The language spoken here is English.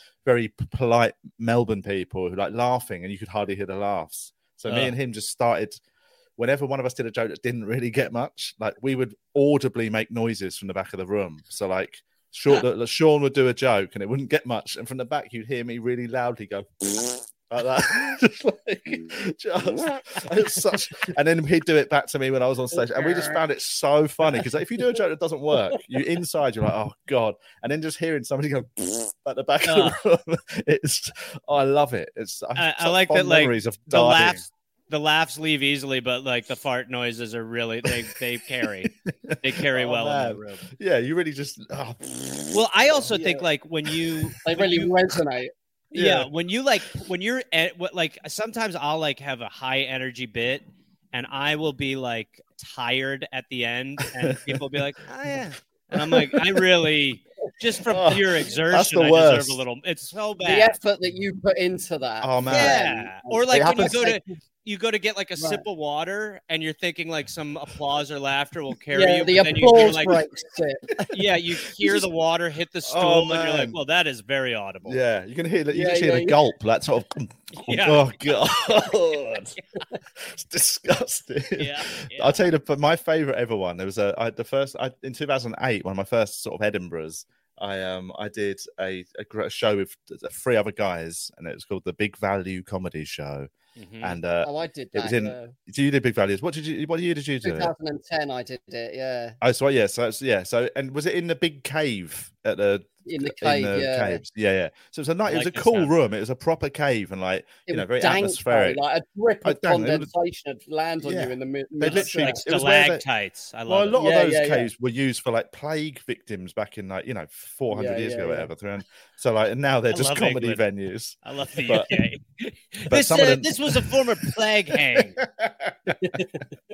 very polite Melbourne people who like laughing, and you could hardly hear the laughs. So me ah. and him just started. Whenever one of us did a joke that didn't really get much, like we would audibly make noises from the back of the room. So like Sean, the- ah. Sean would do a joke and it wouldn't get much, and from the back you'd hear me really loudly go like that, just like just it's such. And then he'd do it back to me when I was on stage, and we just found it so funny because if you do a joke that doesn't work, you inside you're like, oh god, and then just hearing somebody go at the back of the ah. room, it's I love it. It's I, I, have I such like fond that. Like of the dying. laughs, the laughs leave easily, but like the fart noises are really they they carry they carry Oh, well in man. the room. Yeah, you really just. Oh. Well, I also think like when you They when really you- resonate. yeah. Yeah. when you like when you're at what like sometimes I'll like have a high energy bit and I will be like tired at the end and people will be like, oh yeah. And I'm like, I really just from Oh, pure that's exertion, the I deserve worst. a little. It's so bad. The effort that you put into that. Oh, man. Yeah. Or like It when you happens- go to you go to get like a Right. sip of water and you're thinking like some applause or laughter will carry Yeah, you. the but you hear, applause like, breaks it. Yeah, you hear the water hit the stool Oh, and you're like, well, that is very audible. Yeah, you can hear that. You Yeah, just hear yeah, the yeah. gulp, that sort of. Yeah. Oh god, it's disgusting. Yeah, yeah. I'll tell you the, but my favorite ever one. There was a I, the first I, in 2008, one of my first sort of Edinburghs. I um I did a, a show with three other guys, and it was called the Big Value Comedy Show. Mhm. And uh, Oh, I did it that. was in. yeah. So you did Big Values. What did you? What year did you do it? 2010, I did it. Yeah, Oh, so yeah, so that's yeah. So and was it in the big cave at the in the cave. in the yeah, caves? Yeah, yeah. So it was a night. I it was a cool sound. room. It was a proper cave and like it you know very dank, atmospheric. Like a drip Oh, of dank, it was- condensation would land on Yeah. you in the mid. They literally- like it was they- stalactites. I Well, a lot it. Yeah, of those yeah, yeah. caves were used for like plague victims back in like you know 400 Yeah, years yeah, ago, yeah. whatever. 300 So like, and now they're I just comedy England. venues. I love the But- UK. but this, some of uh, them- this was a former plague hang.